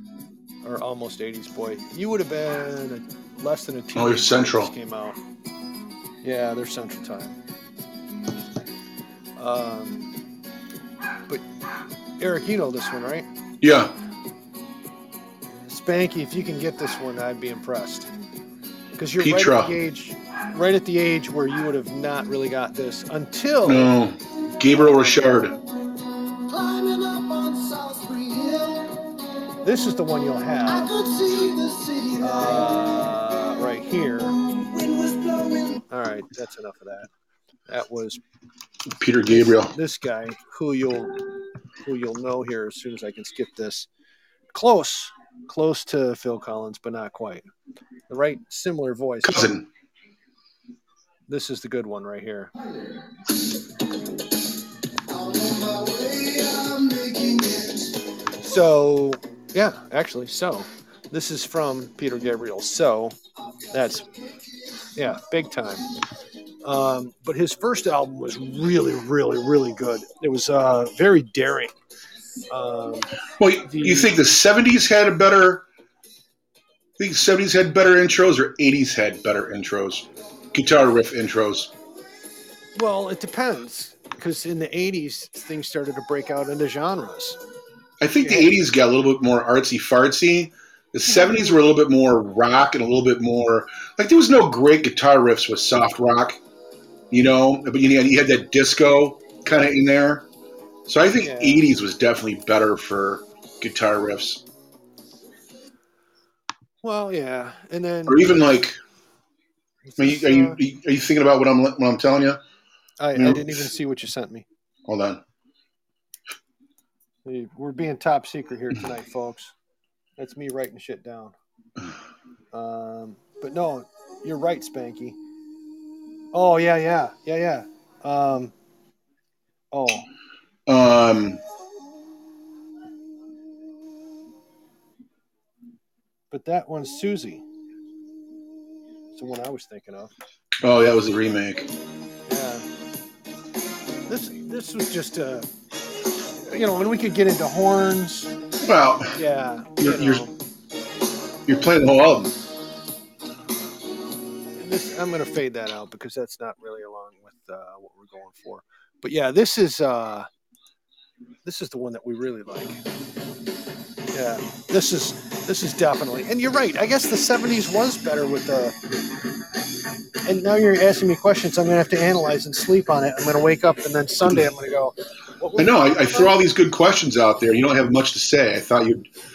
or almost '80s boy. You would have been a, less than a teenager. when Central. this Came out. Yeah, they're Central Time. Um, but Eric, you know this one, right? Yeah. Spanky, if you can get this one, I'd be impressed. Because you're Petra. right at the age, right at the age where you would have not really got this until No. Gabriel Richard. Climbing up on Salisbury Hill, this is the one you'll I have could see the city light. uh, right here. All Wind was blowing. right, that's enough of that. That was Peter Gabriel. this guy who you'll who you'll know here as soon as I can skip this. Close, close to Phil Collins, but not quite. The right, similar voice. Cousin. This is the good one right here. Out on my way, I'm making it. So, yeah, actually, so this is from Peter Gabriel. So that's yeah, big time. Um, but his first album was really, really, really good. It was uh, very daring. Um, Well, you- you think the 70s had a better. I think 70s had better intros or 80s had better intros? Guitar riff intros. well, it depends because in the '80s things started to break out into genres. I think the 80s got a little bit more artsy fartsy. The 70s were a little bit more rock and a little bit more. Like, there was no great guitar riffs with soft rock, you know? But you, you had that disco kind of in there. So I think Yeah. 80s was definitely better for guitar riffs. Well, yeah, and then Or even like, I mean, are you, are you thinking about what I'm, what I'm telling you? I, I didn't even see what you sent me. Hold on. Hey, We're being top secret here tonight, folks. That's me writing shit down. Um, but no, you're right, Spanky. Oh yeah, yeah, yeah, yeah. Um, oh, Um, but that one's Susie. It's the one I was thinking of. oh, that was the remake. Yeah. This this was just a, you know, and we could get into horns. Well, Yeah. You're- you you're- know. you're playing the whole album. this I'm gonna fade that out because that's not really along with uh, what we're going for. But yeah, this is uh, this is the one that we really like. Yeah, this is this is definitely. And you're right. I guess the '70s was better with the. And now you're asking me questions. I'm gonna have to analyze and sleep on it. I'm gonna wake up and then Sunday I'm gonna go. What I was know. I, I threw all these good questions out there. You don't have much to say. I thought you'd